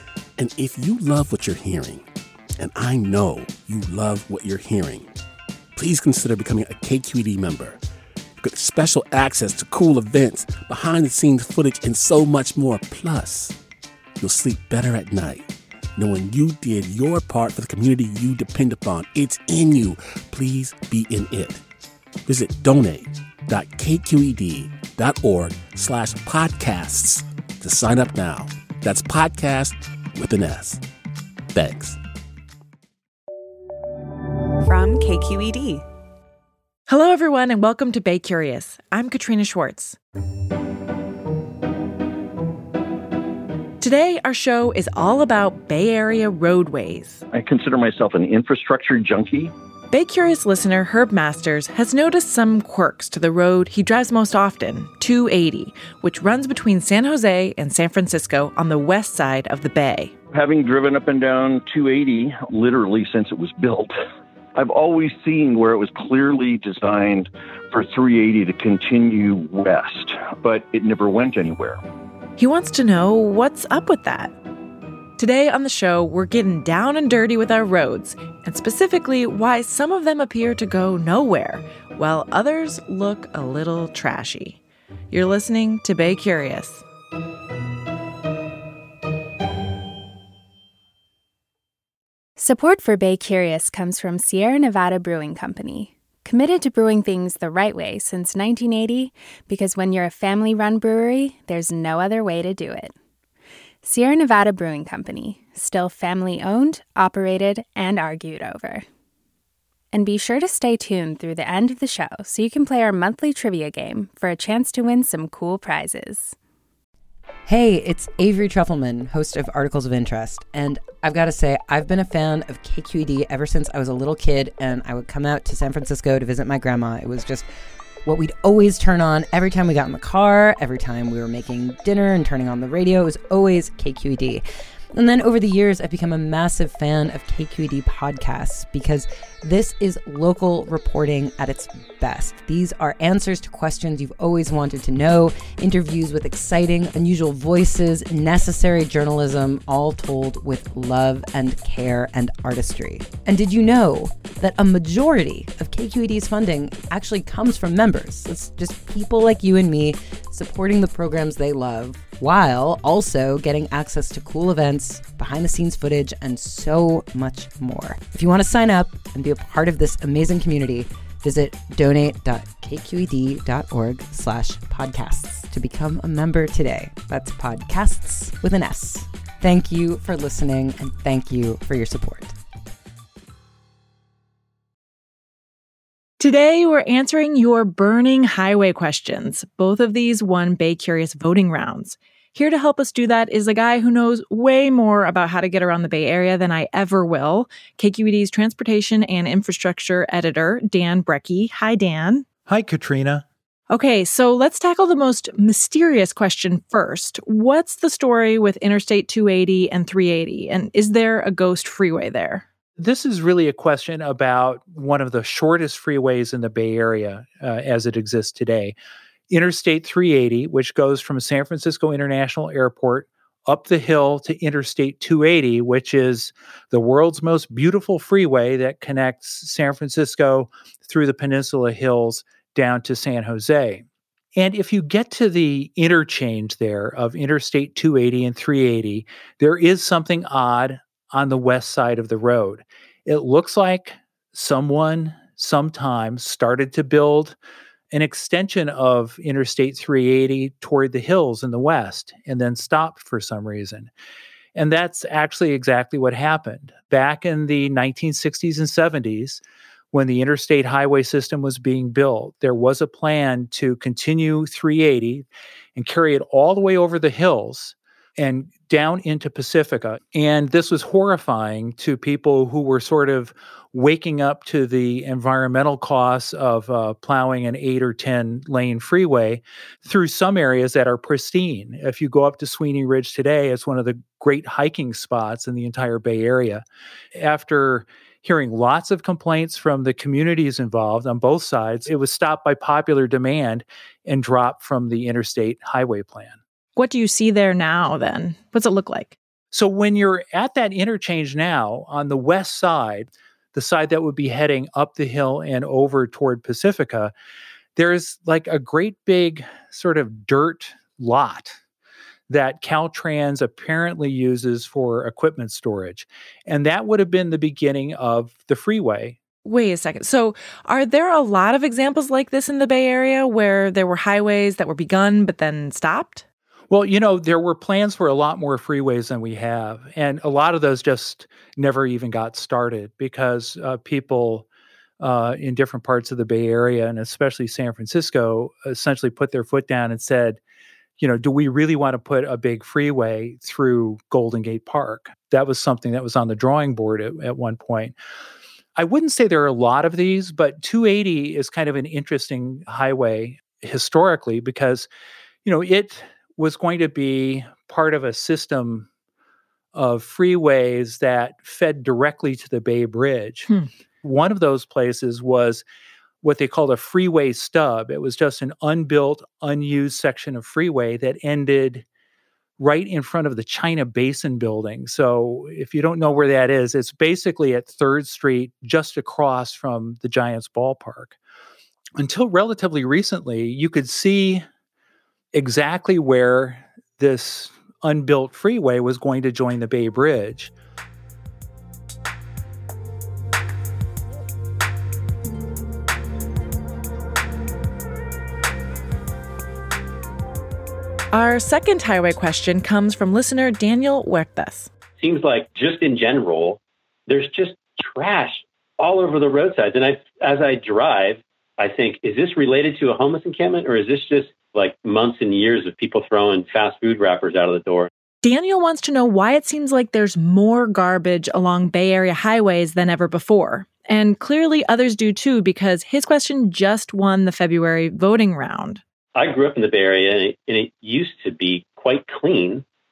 And if you love what you're hearing, and I know you love what you're hearing, please consider becoming a KQED member. Get special access to cool events, behind the scenes footage, and so much more. Plus, you'll sleep better at night knowing you did your part for the community you depend upon. It's in you. Please be in it. Visit donate.kqed.org slash podcasts to sign up now. That's podcast with an S. Thanks. From KQED. Hello, everyone, and welcome to Bay Curious. I'm Katrina Schwartz. Today, our show is all about Bay Area roadways. I consider myself an infrastructure junkie. Bay Curious listener Herb Masters has noticed some quirks to the road he drives most often, 280, which runs between San Jose and San Francisco on the west side of the bay. Having driven up and down 280 literally since it was built, I've always seen where it was clearly designed for 380 to continue west, but it never went anywhere. He wants to know what's up with that. Today on the show, we're getting down and dirty with our roads, and specifically why some of them appear to go nowhere, while others look a little trashy. You're listening to Bay Curious. Support for Bay Curious comes from Sierra Nevada Brewing Company committed to brewing things the right way since 1980 because when you're a family run brewery, there's no other way to do it. Sierra Nevada Brewing Company, still family owned, operated, and argued over. And be sure to stay tuned through the end of the show so you can play our monthly trivia game for a chance to win some cool prizes. Hey, it's Avery Trufelman, host of Articles of Interest. And I've got to say, I've been a fan of KQED ever since I was a little kid and I would come out to San Francisco to visit my grandma. It was just what we'd always turn on every time we got in the car, every time we were making dinner and turning on the radio. Was always KQED. And then over the years, I've become a massive fan of KQED podcasts because this is local reporting at its best. These are answers to questions you've always wanted to know, interviews with exciting, unusual voices, necessary journalism, all told with love and care and artistry. And did you know that a majority of KQED's funding actually comes from members? It's just people like you and me supporting the programs they love while also getting access to cool events, behind the scenes footage, and so much more. If you want to sign up and be a part of this amazing community, visit donate.kqed.org slash podcasts to become a member today. That's podcasts with an S. Thank you for listening and thank you for your support. Today, we're answering your burning highway questions. Both of these won Bay Curious voting rounds. Here to help us do that is a guy who knows way more about how to get around the Bay Area than I ever will. KQED's transportation and infrastructure editor, Dan Brekke. Hi, Dan. Hi, Katrina. Okay, so let's tackle the most mysterious question first. What's the story with Interstate 280 and 380? And is there a ghost freeway there? This is really a question about one of the shortest freeways in the Bay Area uh, as it exists today. Interstate 380, which goes from San Francisco International Airport up the hill to Interstate 280, which is the world's most beautiful freeway that connects San Francisco through the Peninsula Hills down to San Jose. And if you get to the interchange there of Interstate 280 and 380, there is something odd on the west side of the road. It looks like someone sometime started to build an extension of Interstate 380 toward the hills in the west and then stopped for some reason. And that's actually exactly what happened. Back in the 1960s and 70s, when the interstate highway system was being built, there was a plan to continue 380 and carry it all the way over the hills and down into Pacifica. And this was horrifying to people who were sort of waking up to the environmental costs of uh, plowing an eight or 10 lane freeway through some areas that are pristine. If you go up to Sweeney Ridge today, it's one of the great hiking spots in the entire Bay Area. After hearing lots of complaints from the communities involved on both sides, it was stopped by popular demand and dropped from the interstate highway plan. What do you see there now then? What's it look like? So when you're at that interchange now on the west side, the side that would be heading up the hill and over toward Pacifica, there's like a great big sort of dirt lot that Caltrans apparently uses for equipment storage. And that would have been the beginning of the freeway. Wait a second. So, are there a lot of examples like this in the Bay Area where there were highways that were begun but then stopped? Well, you know, there were plans for a lot more freeways than we have. And a lot of those just never even got started because uh, people uh, in different parts of the Bay Area and especially San Francisco essentially put their foot down and said, you know, do we really want to put a big freeway through Golden Gate Park? That was something that was on the drawing board at, at one point. I wouldn't say there are a lot of these, but 280 is kind of an interesting highway historically because, you know, it was going to be part of a system of freeways that fed directly to the Bay Bridge. Hmm. One of those places was what they called a freeway stub. It was just an unbuilt, unused section of freeway that ended right in front of the China Basin building. So if you don't know where that is, it's basically at 3rd Street, just across from the Giants ballpark. Until relatively recently, you could see exactly where this unbuilt freeway was going to join the Bay Bridge. Our second highway question comes from listener Daniel Huertas. Seems like just in general, there's just trash all over the roadsides. And I, as I drive, I think, is this related to a homeless encampment or is this just like months and years of people throwing fast food wrappers out of the door? Daniel wants to know why it seems like there's more garbage along Bay Area highways than ever before. And clearly others do too, because his question just won the February voting round. I grew up in the Bay Area and it, and it used to be quite clean.